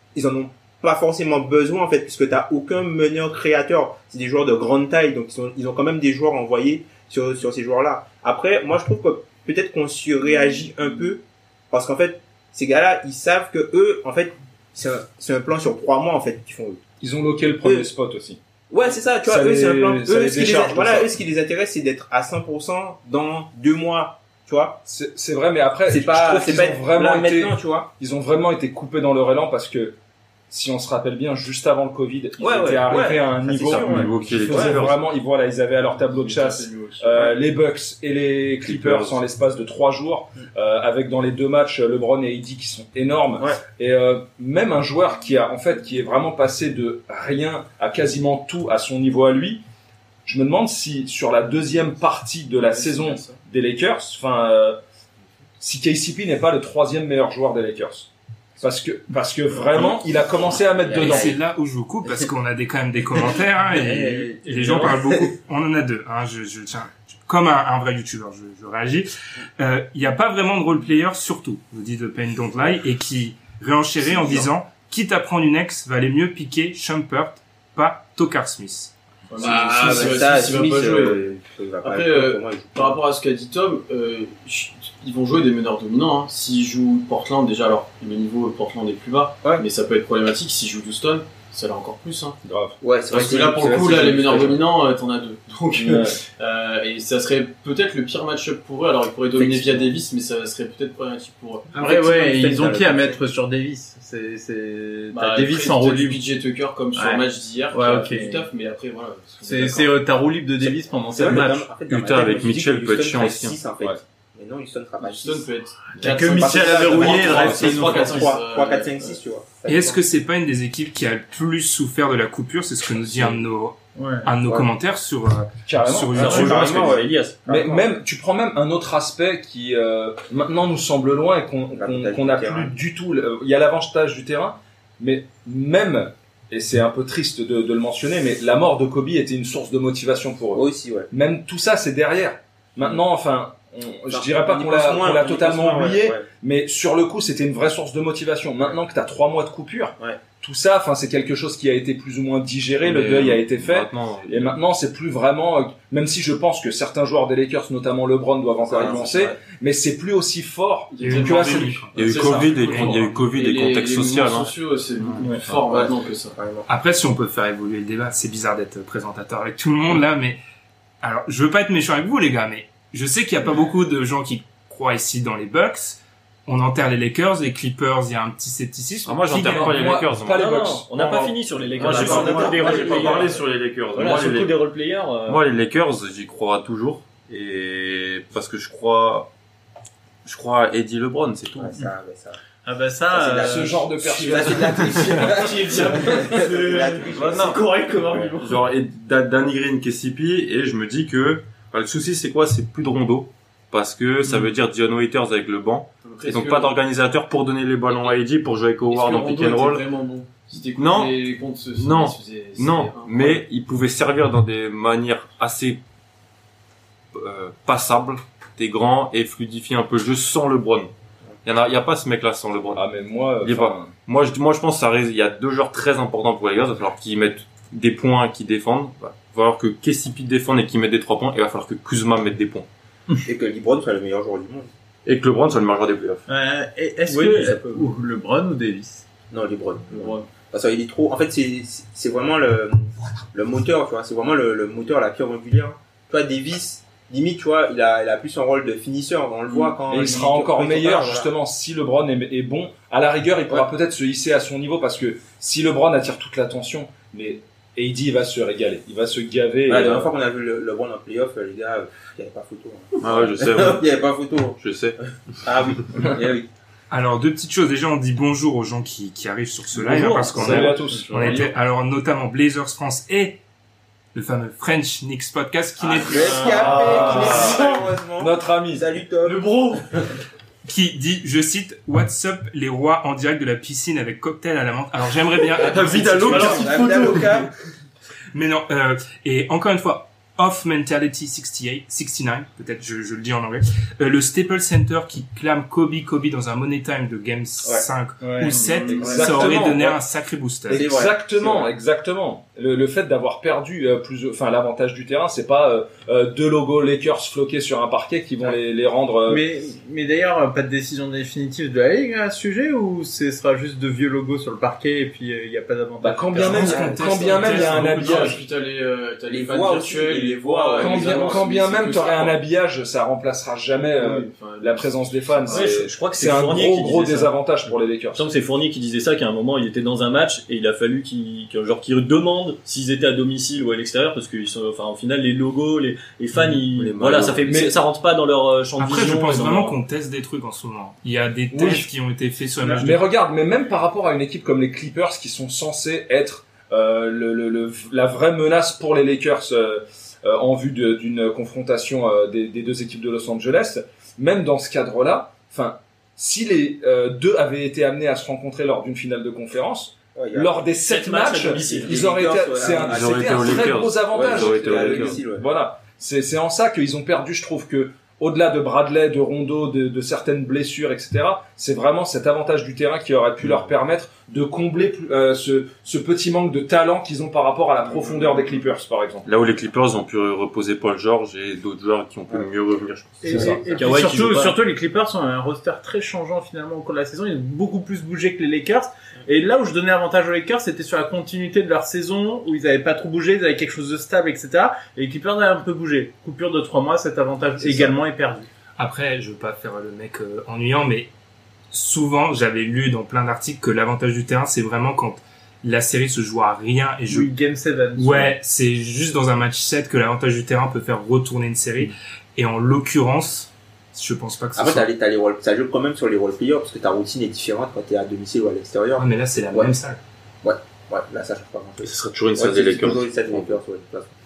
ils en ont pas forcément besoin en fait puisque t'as aucun meneur créateur c'est des joueurs de grande taille donc ils, sont, ils ont quand même des joueurs envoyés sur, sur ces joueurs là après moi je trouve que peut-être qu'on surréagit un peu parce qu'en fait ces gars là ils savent que eux en fait c'est un, c'est un plan sur trois mois en fait qu'ils font eux Ils ont loqué le premier Euh, spot aussi. ouais c'est ça tu vois Ça eux c'est un les- plan ça eux les ce, qui les, décharge de voilà, ça. eux ce qui les intéresse c'est d'être à 100% dans deux mois tu vois C'est c'est vrai, mais après, c'est je pas trouve c'est qu'ils pas ont être vraiment là été, maintenant tu vois ils ont vraiment été coupés dans leur élan parce que, si on se rappelle bien, juste avant le Covid, ils Ouais, étaient ouais, arrivés ouais. à un Ça, c'est niveau sûr, ouais. où ils faisaient vraiment, ils, voilà, ils avaient à leur tableau de chasse Euh, les Bucks et les Clippers, Clippers. en l'espace de trois jours, euh, avec dans les deux matchs euh, LeBron et AD qui sont énormes, Ouais. et euh, même un joueur qui a en fait qui est vraiment passé de rien à quasiment tout à son niveau à lui. Je me demande si sur la deuxième partie de la saison des Lakers, enfin, euh, si KCP n'est pas le troisième meilleur joueur des Lakers, parce que parce que vraiment il a commencé à mettre Et dedans. c'est là où je vous coupe parce qu'on a des, quand même des commentaires hein, et, et les gens parlent beaucoup. On en a deux. Hein, je, je tiens comme un, un vrai youtubeur, je, je réagis. Euh, Il n'y a pas vraiment de role player, surtout, nous dit The Pain Don't Lie, et qui réenchérit en disant quitte à prendre une ex, valait mieux piquer Shumpert, pas Tokar Smith. Ouais, Ah, mais bah, Smith, ça, Smith, il va pas Smith, jouer. euh, il va pas Après, jouer, euh, pour moi, il joue pas. Par rapport à ce qu'a dit Tom, euh, ch- ils vont jouer des meneurs dominants. hein. S'ils jouent Portland, déjà, alors le niveau de Portland est plus bas, Ouais. mais ça peut être problématique. S'ils jouent Houston, ça l'est encore plus. Hein. Grave. ouais c'est vrai Parce que là, pour c'est le coup, vrai, là, c'est- les meneurs dominants, euh, t'en as deux. Donc, Ouais. euh, et ça serait peut-être le pire match-up pour eux. Alors, ils pourraient dominer via Effectivement. Davis, mais ça serait peut-être problématique pour eux. Après, Effectivement, ouais, Houston, ils ça ont le qui à fait. mettre sur Davis C'est c'est Bah, t'as Davis après, en t'as roue du libre. budget Tucker comme sur Ouais. le match d'hier, Ouais, qui a ok. fait du taf, mais après, voilà. C'est c'est euh, ta roue libre de Davis pendant C'est sept vrai, matchs. mais dans- en fait, dans ma Utah tête, avec je me suis dit Mitchell que peut être Houston chiant ferait aussi, hein. six, en fait. Ouais. Mais non, Houston ne fera pas Bah, Houston 6. peut être. T'as quatre, que cinq, Mitchell six, avait euh, rouillé, le trois, reste, trois, ils ont trois, fait quatre, cinq, 3, six, 3, euh, 4, 5, 6, tu vois. Et est-ce que c'est pas une des équipes qui a le plus souffert de la coupure C'est ce que nous dit un de nos, Ouais. un de nos Ouais. commentaires sur. euh, Carrément. Sur Ah, Ça rejoint ce que carrément, disait ouais. Elias. Mais Clairement. même, tu prends même un autre aspect qui euh, maintenant nous semble loin et qu'on qu'on L'avantage qu'on du n'a terrain. plus du tout. le- Il y a l'avantage du terrain, mais même, et c'est un peu triste de, de le mentionner, mais la mort de Kobe était une source de motivation pour eux. Aussi, ouais. Même tout ça, c'est derrière. Maintenant, enfin, on- je Enfin, dirais pas on y qu'on pense l'a moins, qu'on l'a on y totalement pense moins, ouais, oublié, ouais. mais sur le coup, c'était une vraie source de motivation. Maintenant que tu as trois mois de coupure, Ouais. tout ça, enfin, c'est quelque chose qui a été plus ou moins digéré, le Mais, deuil a euh, été bah, fait. Maintenant, Et maintenant, c'est plus vraiment, euh, même si je pense que certains joueurs des Lakers, notamment LeBron, doivent encore y Ouais, penser, ouais. mais c'est plus aussi fort Il y a eu que la série. quoi. il y a eu C'est Covid ça. et con- il y a eu Covid et les- contexte les social. mouvements hein. sociaux, euh, c'est beaucoup plus Ouais. fort Ouais. maintenant que ça. Carrément. Après, si on peut faire évoluer le débat, c'est bizarre d'être présentateur avec tout le monde là, mais alors je veux pas être méchant avec vous les gars, mais je sais qu'il y a pas beaucoup de gens qui croient ici dans les Bucks. On enterre les Lakers, les Clippers, il y a un petit scepticisme. Ah, moi, Qui j'enterre gagne pas les Moi, Lakers. pas moi. les Non, non, Bucks. on n'a Non, pas non. fini sur les Moi, Lakers. j'ai Sur pas le coup des moi, j'ai pas role parlé players. sur les Lakers. Voilà, Moi, sur le les- coup des role players. euh, Moi, les Lakers, j'y crois toujours. Et parce que je crois, je crois à Eddie LeBron, c'est tout. Ouais, ça, ouais, ça. Ah bah Ça, c'est ça, de la- euh, ce genre de Là, c'est de la triche. C'est de la triche. C'est correct comme argument. Genre, et d'a- Danny Green, Kessipi, et je me dis que, enfin, le souci, c'est quoi? C'est plus de rondo. Parce que ça veut dire Dion Waiters avec le banc. Ils n'ont pas d'organisateur pour donner les ballons à Eddy, pour jouer avec Howard en pick and roll. vraiment bon. Si t'écoutes Non. les comptes, c'est- Non. c'est- c'est- c'est Non, hein. un- mais il pouvait servir dans des manières assez euh, passables. T'es grand et fluidifier un peu le jeu sans LeBron. Il y en a, il y a pas ce mec-là sans LeBron. Ah, mais moi, Il est enfin, Moi, je, moi, je pense que ça reste- il y a deux joueurs très importants pour les Lakers. Il va falloir qu'ils mettent des points, qu'ils défendent. Il va falloir que Kessipi défende et qu'il mette des trois points. Et il va falloir que Kuzma mette des points. Et que LeBron soit le meilleur joueur du monde. Et que LeBron soit le meilleur joueur des playoffs. ouais, et- est-ce Oui, mais ça que peut- ou LeBron ou Davis Non, LeBron. Ouais. Parce qu'il est trop. En fait, c'est c'est vraiment le, le moteur, tu vois. C'est vraiment le, le moteur, la pierre angulaire. Tu vois, Davis, limite, tu vois, il a, il a plus son rôle de finisseur. On le voit quand. Et il sera encore Ah, meilleur justement si LeBron est, est bon. À la rigueur, il pourra peut-être se hisser à son niveau parce que si LeBron attire toute l'attention, mais AD il va se régaler, il va se gaver. la et, dernière euh, fois qu'on a vu le, LeBron en playoff, euh, les gars, euh, il n'y avait pas photo. hein. Ah ouais, je sais, ouais. il n'y avait pas photo. hein. je sais. Ah oui. Eh oui. Alors, deux petites choses. Déjà, on dit bonjour aux gens qui, qui arrivent sur ce live, hein, bonjour, parce qu'on salut a- à tous. on était, alors, notamment Blazers France et le fameux French Knicks podcast qui, n'est- Le SKP, Ah. qui n'est pas, malheureusement. Notre ami. Salut Tom. Le bro qui dit, je cite, What's up les rois en direct de la piscine avec cocktail à la menthe. Alors, j'aimerais bien... Vite à l'eau, Alors, qu'est-ce qu'il Madame l'avocat. Mais non, euh, et encore une fois, Off Mentality 68, 69, peut-être je, je le dis en anglais, Euh, le Staples Center qui clame Kobe Kobe dans un Money Time de Game 5 ou 7, ça exactement, aurait donné ouais. un sacré booster. C'est vrai, c'est Exactement, vrai. exactement. Le, le fait d'avoir perdu euh, plus, enfin l'avantage du terrain, c'est pas euh, euh, deux logos Lakers floqués sur un parquet qui vont les, les rendre. euh, Mais, mais d'ailleurs, pas de décision définitive de la Ligue à ce sujet ou ce sera juste de vieux logos sur le parquet et puis euh, il n'y a pas d'avantage bah, quand bien On même, se quand bien même il y a un Beaucoup de gens, habillage. puis T'as les, euh, t'as les, Les fans voix virtuels, aussi, les les voix. voix, ouais, Quand les bien, annonces, quand mais bien c'est même que t'aurais ça, un quoi. habillage, ça remplacera jamais euh, Oui, enfin, la présence des fans. Ouais, je, c'est je crois que c'est c'est un Fournier gros qui gros disait ça. désavantage pour les Il Lakers. me semble que c'est Fournier qui disait ça qu'à un moment il était dans un match et il a fallu qu'il qu'il- genre qu'il demande s'ils étaient à domicile ou à l'extérieur parce qu'ils sont enfin au final les logos les, les fans ils, Les voilà maillots. ça fait Mais- ça rentre pas dans leur euh, champ de Après, je vision pense et dans vraiment leur- qu'on teste des trucs en ce moment. Il y a des Oui. tests qui ont été faits sur la match Mais regarde, mais même par rapport à une équipe comme les Clippers qui sont censés être euh, le, le- le- la vraie menace pour les Lakers euh, euh, en vue de- d'une confrontation euh, des, des deux équipes de Los Angeles, même dans ce cadre-là, enfin, si les euh, deux avaient été amenés à se rencontrer lors d'une finale de conférence, Ouais, il y a- lors des Sept sept matchs à matchs, domicile. ils auraient été, Les Lakers, c'est un, ouais. Ils auraient c'était été un aux très Lakers. gros Ouais, avantage. Euh, ils auraient été il y a aux le Lakers. missile, ouais. Voilà, c'est c'est en ça qu'ils ont perdu, je trouve que au-delà de Bradley, de Rondo, de, de certaines blessures, etc., c'est vraiment cet avantage du terrain qui aurait pu leur permettre de combler plus- euh, ce, ce petit manque de talent qu'ils ont par rapport à la profondeur des Clippers, par exemple. Là où les Clippers ont pu reposer Paul George et d'autres joueurs qui ont pu mieux revenir, je pense. Et, C'est ça. et- et puis Kawhi qui joue surtout, pas. surtout, les Clippers ont un roster très changeant finalement au cours de la saison. Ils ont beaucoup plus bougé que les Lakers. Et là où je donnais avantage aux Lakers, c'était sur la continuité de leur saison où ils n'avaient pas trop bougé, ils avaient quelque chose de stable, etc. Et les Clippers avaient un peu bougé. Coupure de trois mois, cet avantage C'est ça. également est perdu. Après, je veux pas faire le mec euh, ennuyant, mais souvent, j'avais lu dans plein d'articles que l'avantage du terrain, c'est vraiment quand la série se joue à rien et je Oui, Game 7. Ouais, c'est juste dans un match 7 que l'avantage du terrain peut faire retourner une série. Et en l'occurrence, je pense pas que ce Après, soit. t'as les, t'as les role- ça joue quand même sur les role players parce que ta routine est différente quand t'es à domicile ou à l'extérieur. Ah, mais là, c'est la Ouais. même salle. Ouais, là, ça change pas grand Et chose. ce sera toujours une Ouais, salle c'est des c'est Lakers. toujours une salle des Lakers, ouais, de toute façon.